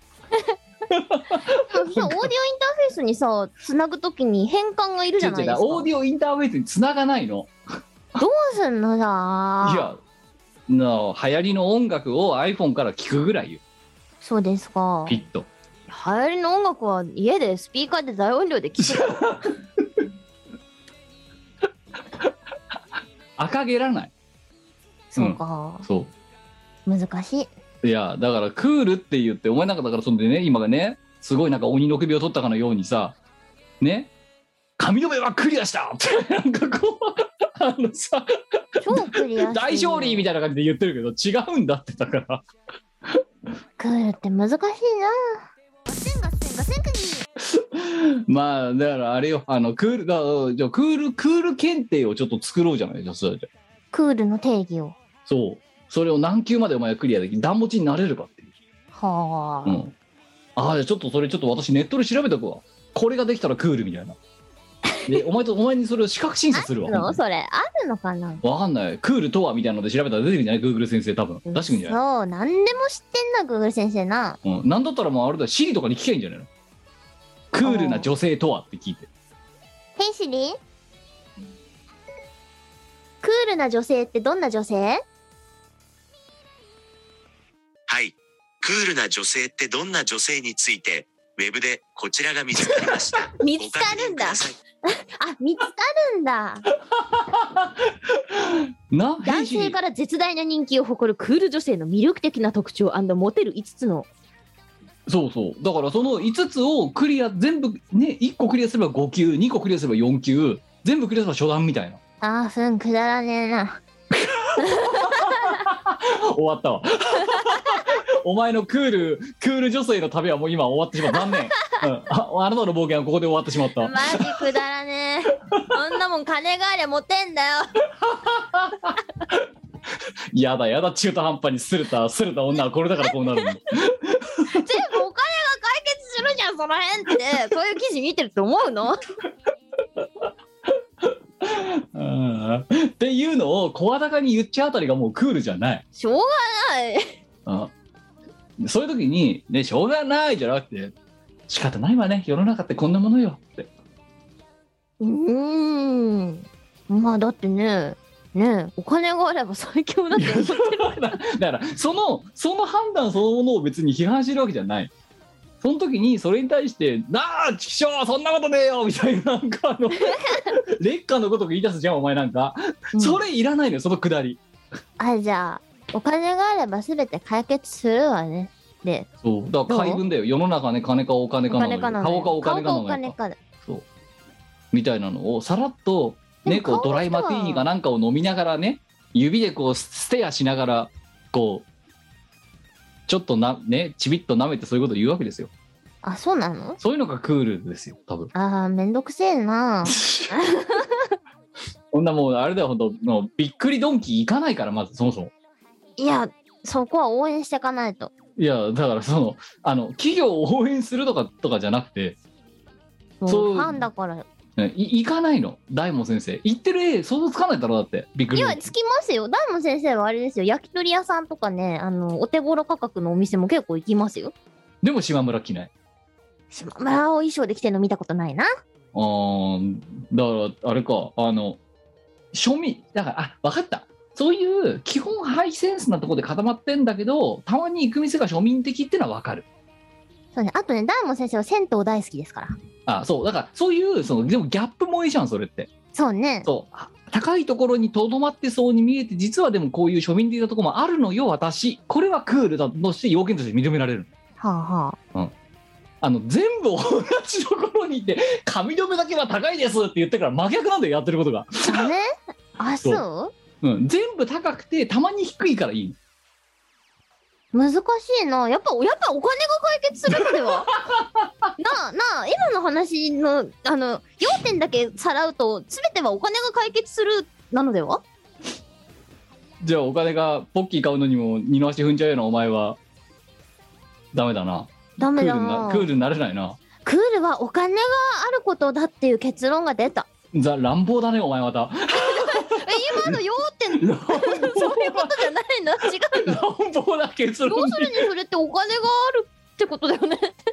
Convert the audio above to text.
でもさオーディオインターフェースにさつなぐときに変換がいるじゃないですか違う違うオーどディオインターフェースにつながないのうすんのさいやな流行りの音楽を iPhone から聞くぐらいよそうですかピッと流行りの音楽は家でスピーカーで大音量で聴く赤毛らないそうか、そ難しいういやだからクールって言ってお前なんかだからそんでね今がねすごいなんか鬼の首を取ったかのようにさね髪の目はクリアしたってなんかこうあのさ超クリアしてる 大勝利みたいな感じで言ってるけど違うんだってだからクールって難しいなガセンガセンガセンク まあだからあれよあのクールだじゃあクールクール検定をちょっと作ろうじゃないじゃあそれでクールの定義をそうそれを何級までお前はクリアでき段持ちになれるかっていうはあ、うん、ああじゃあちょっとそれちょっと私ネットで調べとくわこれができたらクールみたいなでお前とお前にそれを資格審査するわそうわそれあるのかなかんないクールとはみたいなので調べたら出てくるんじゃないグーグル先生多分出してくるんじゃない、そう何でも知ってんなグーグル先生なうん、なんだったらもうあれだシリとかに聞けばいいんじゃないのクールな女性とはって聞いて「ヘイシリクールな女性ってどんな女性クールな女性ってどんな女性についてウェブでこちらが見つかりました 見つかるんだご確認くさいあ見つかるん だな男性から絶大な人気を誇るクール女性の魅力的な特徴モテる5つのそうそうだからその5つをクリア全部ね1個クリアすれば5級2個クリアすれば4級全部クリアすれば初段みたいなあーふんくだらねえな終わったわ お前のクールクール女性の旅はもう今終わってしまった残念、うん、ああなたの冒険はここで終わってしまったマジくだらねえこんなもん金がありゃモテんだ よやだやだ中途半端にすれたすれた女はこれだからこうなるんだ全部お金が解決するじゃんその辺ってそういう記事見てると思うのうんっていうのを声高に言っちゃうあたりがもうクールじゃないしょうがないあそういう時に、ね、しょうがないじゃなくて、仕方ないわね、世の中ってこんなものよって。うーんまあだってねねえお金があれば最強だって思ってだから、その、その判断そのものを別に批判してるわけじゃない。その時にそれに対して「なあ畜生そんなことねえよ!」みたいななんかあ の劣化のことく言い出すじゃんお前なんか、うんそれいらないのよそのくだりあじゃあお金があれば全て解決するわねでそうだからどう怪文だよ世の中ね金かお金おかなの金よかなの顔かお金かな顔のよかお金かなみたいなのをさらっと、ね、でも顔この人はうドライマティーニかなんかを飲みながらね指でこうステアしながらこうちょっとなねちびっと舐めてそういうこと言うわけですよあそうなのそういうのがクールですよ多分あーめんどくせえ なこんなもうあれだよ本当もうびっくりドンキー行かないからまずそもそもいやそこは応援していかないといやだからそのあの企業を応援するとかとかじゃなくて、もうそうファンだからねい行かないの大門先生行ってる絵想像つかないだろだってびっくいりドやンキーつきますよ大門先生はあれですよ焼き鳥屋さんとかねあのお手頃価格のお店も結構行きますよでも島村着ない島村を衣装で着てるの見たことないなあーだからあれかあの庶民だからあ分かったそういう基本ハイセンスなところで固まってんだけどたまに行く店が庶民的ってのは分かるそうねあとね大門先生は銭湯大好きですからあそうだからそういうそのでもギャップもいいじゃんそれってそうねそうあ高いところにとどまってそうに見えて実はでもこういう庶民的なところもあるのよ私これはクールだとして要件として認められるはあはあの全部同じところにいて髪留めだけは高いですって言ってから真逆なんだよやってることが、あダメあ そうそうん、全部高くてたまに低いからいいう難しいなやっぱやっぱお金が解決するのでは なあなあ今の話のあの要点だけさらうと全てはお金が解決するなのではじゃあお金がポッキー買うのにも二の足踏んじゃうようなお前はダメだなダクメーだルにななクールになれないなクールはお金があることだっていう結論が出た。ザ乱暴だねお前またえ今の要 点 乱そういうことじゃないの違うの。乱暴な結要論するにそれってお金があるってことだよね。